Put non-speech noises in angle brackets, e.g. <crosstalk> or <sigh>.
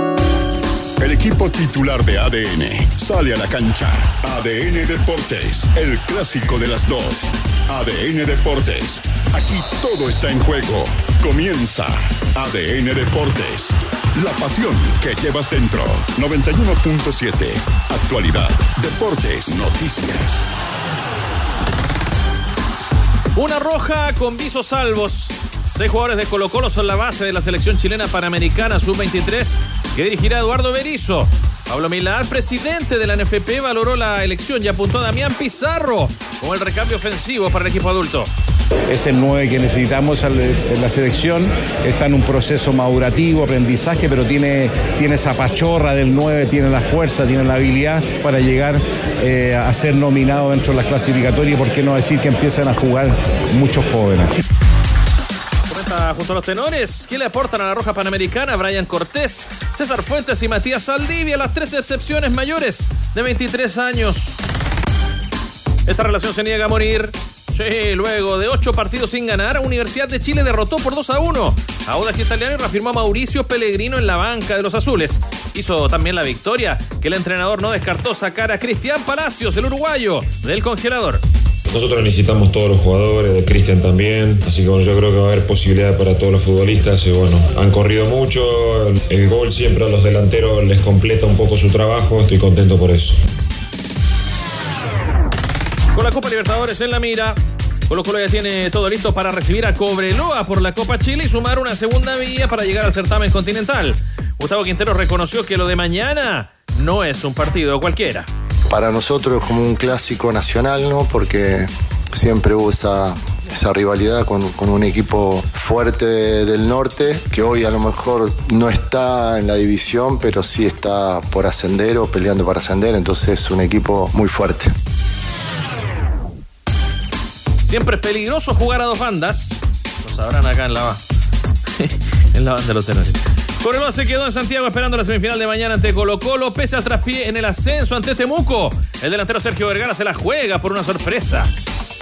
El equipo titular de ADN sale a la cancha. ADN Deportes, el clásico de las dos. ADN Deportes. Aquí todo está en juego. Comienza ADN Deportes. La pasión que llevas dentro. 91.7. Actualidad. Deportes. Noticias. Una roja con visos salvos. Seis jugadores de Colo Colo son la base de la selección chilena panamericana sub-23 que dirigirá Eduardo Berizzo. Pablo Milán, presidente de la NFP, valoró la elección y apuntó a Damián Pizarro como el recambio ofensivo para el equipo adulto. Es el 9 que necesitamos en la selección. Está en un proceso madurativo, aprendizaje, pero tiene, tiene esa pachorra del 9, tiene la fuerza, tiene la habilidad para llegar eh, a ser nominado dentro de las clasificatorias por qué no decir que empiezan a jugar muchos jóvenes junto a los tenores. ¿Qué le aportan a la Roja Panamericana? Brian Cortés, César Fuentes y Matías Saldivia, las tres excepciones mayores de 23 años. Esta relación se niega a morir. Sí, luego de ocho partidos sin ganar, Universidad de Chile derrotó por 2 a 1 a Audax Italiano y reafirmó a Mauricio Pellegrino en la banca de los azules. Hizo también la victoria que el entrenador no descartó sacar a Cristian Palacios, el uruguayo, del congelador. Nosotros necesitamos todos los jugadores, de Cristian también, así que bueno, yo creo que va a haber posibilidad para todos los futbolistas y bueno, han corrido mucho, el gol siempre a los delanteros les completa un poco su trabajo, estoy contento por eso. Con la Copa Libertadores en la mira, Colo Colo ya tiene todo listo para recibir a Cobreloa por la Copa Chile y sumar una segunda vía para llegar al certamen continental. Gustavo Quintero reconoció que lo de mañana no es un partido cualquiera para nosotros es como un clásico nacional, ¿no? Porque siempre hubo esa, rivalidad con, un equipo fuerte del norte, que hoy a lo mejor no está en la división, pero sí está por ascender o peleando para ascender, entonces es un equipo muy fuerte. Siempre es peligroso jugar a dos bandas. Lo sabrán acá en la, <laughs> en la banda de los tenores. Cobreloa se quedó en Santiago esperando la semifinal de mañana ante Colo Colo, pese al traspié en el ascenso ante Temuco. El delantero Sergio Vergara se la juega por una sorpresa.